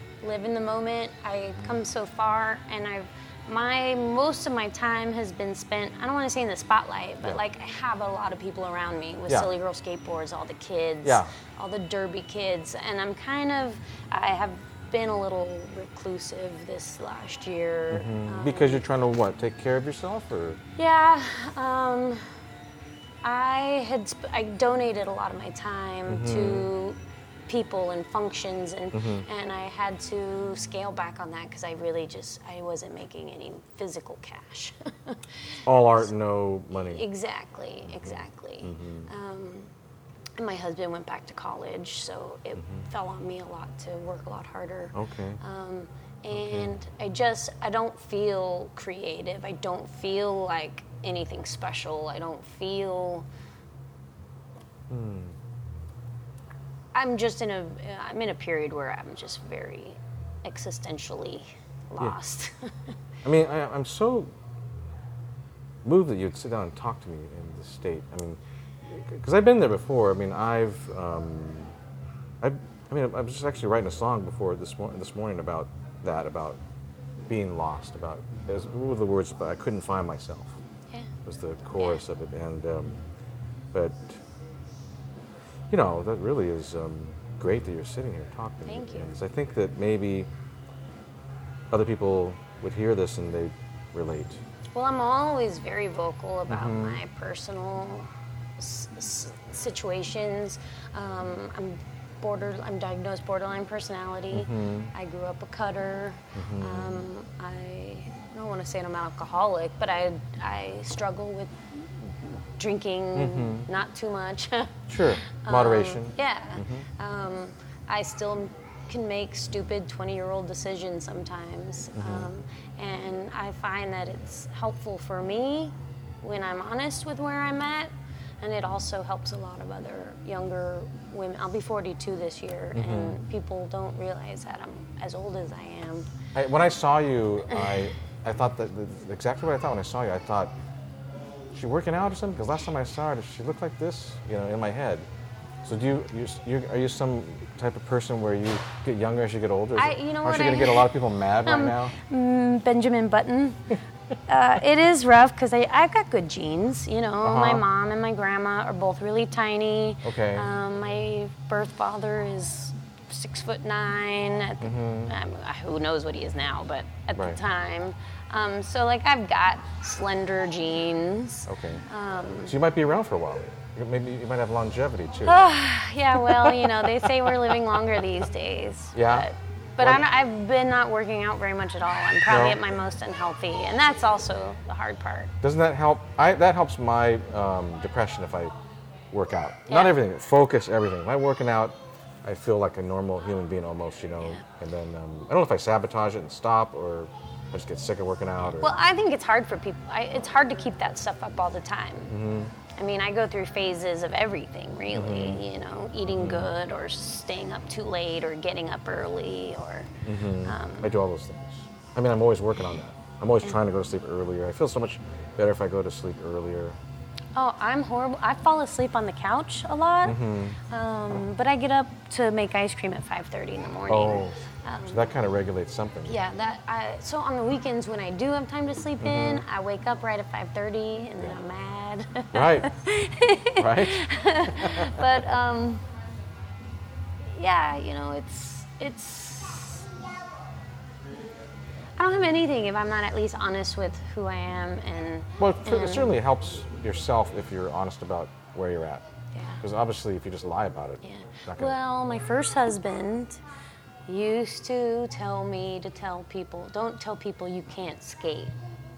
live in the moment. I've come so far, and I've my most of my time has been spent. I don't want to say in the spotlight, but Yeah. like I have a lot of people around me with Yeah. silly girl skateboards, all the kids, Yeah. all the derby kids, and I'm kind of I have been a little reclusive this last year. Mm-hmm. because you're trying to what? Take care of yourself, or Yeah, um, I had sp- I donated a lot of my time to people and functions, and and I had to scale back on that because I really just I wasn't making any physical cash. all art, no money. exactly, exactly. Um, and my husband went back to college, so it fell on me a lot to work a lot harder. Okay. Um, and I just, I don't feel creative. I don't feel like anything special. I don't feel. I'm just in a, I'm in a period where I'm just very existentially lost. I mean, I, I'm so moved that you'd sit down and talk to me in this state. I mean, because I've been there before. I mean, I've, um, I, I mean, I was just actually writing a song before this mor- this morning about that, about being lost, about it was- what were the words? But I couldn't find myself. yeah. was the chorus of it, and um, but you know that really is um, great that you're sitting here talking. to me Thank you. because I think that maybe other people would hear this and they relate. Well, I'm always very vocal about my personal s- s- situations. Um, I'm border. I'm diagnosed borderline personality. I grew up a cutter. Um, I don't want to say I'm an alcoholic, but I I struggle with drinking, not too much. Sure, moderation. Um, yeah. Um, I still can make stupid 20 year old decisions sometimes. Um, and I find that it's helpful for me when I'm honest with where I'm at. And it also helps a lot of other younger women. I'll be 42 this year, and people don't realize that I'm as old as I am. I, when I saw you, I I thought that that- exactly what I thought when I saw you. I thought is she working out or something because last time I saw her, did she looked like this? You know, in my head. So do you, you, you are you some type of person where you get younger as you get older? Is I- it- you know aren't what, you going I- Um, to get a lot of people mad right now? Benjamin Button. Uh, it is rough because I've got good genes. You know, my Uh-huh. mom and my grandma are both really tiny. Okay. Um, my birth father is six foot nine. At the, um, who knows what he is now, but at Mm-hmm. Right. the time. Um, so, like, I've got slender genes. Okay. um, so you might be around for a while. You- Maybe you might have longevity too. Oh, Yeah, well, you know, they say we're living longer these days. Yeah. But, but Well- I'm, I've been not working out very much at all. I'm probably No. at my most unhealthy, and that's also the hard part. Doesn't that help? I, that helps my um, depression if I work out. Not Yeah. everything. Focus everything. When I'm working out, I feel like a normal human being almost. You know. Yeah. And then um, I don't know if I sabotage it and stop, or I just get sick of working out. Or Well, I think it's hard for people. I, it's hard to keep that stuff up all the time. I mean, I go through phases of everything, really. You know, eating good or staying up too late or getting up early or. Um, I do all those things. I mean, I'm always working on that. I'm always trying to go to sleep earlier. I feel so much better if I go to sleep earlier. oh, I'm horrible. I fall asleep on the couch a lot, um, but I get up to make ice cream at 5:30 in the morning. Oh, Um, so that kind of regulates something. yeah, that. I, so on the weekends when I do have time to sleep in, I wake up right at 5:30 and then I'm mad. Right. right. but um, yeah, you know, it's it's. I don't have anything if I'm not at least honest with who I am and Well, it Mm. cer- it certainly helps yourself if you're honest about where you're at. Yeah. Because obviously, if you just lie about it, yeah. it's not gonna- Well, my first husband used to tell me to tell people, don't tell people you can't skate.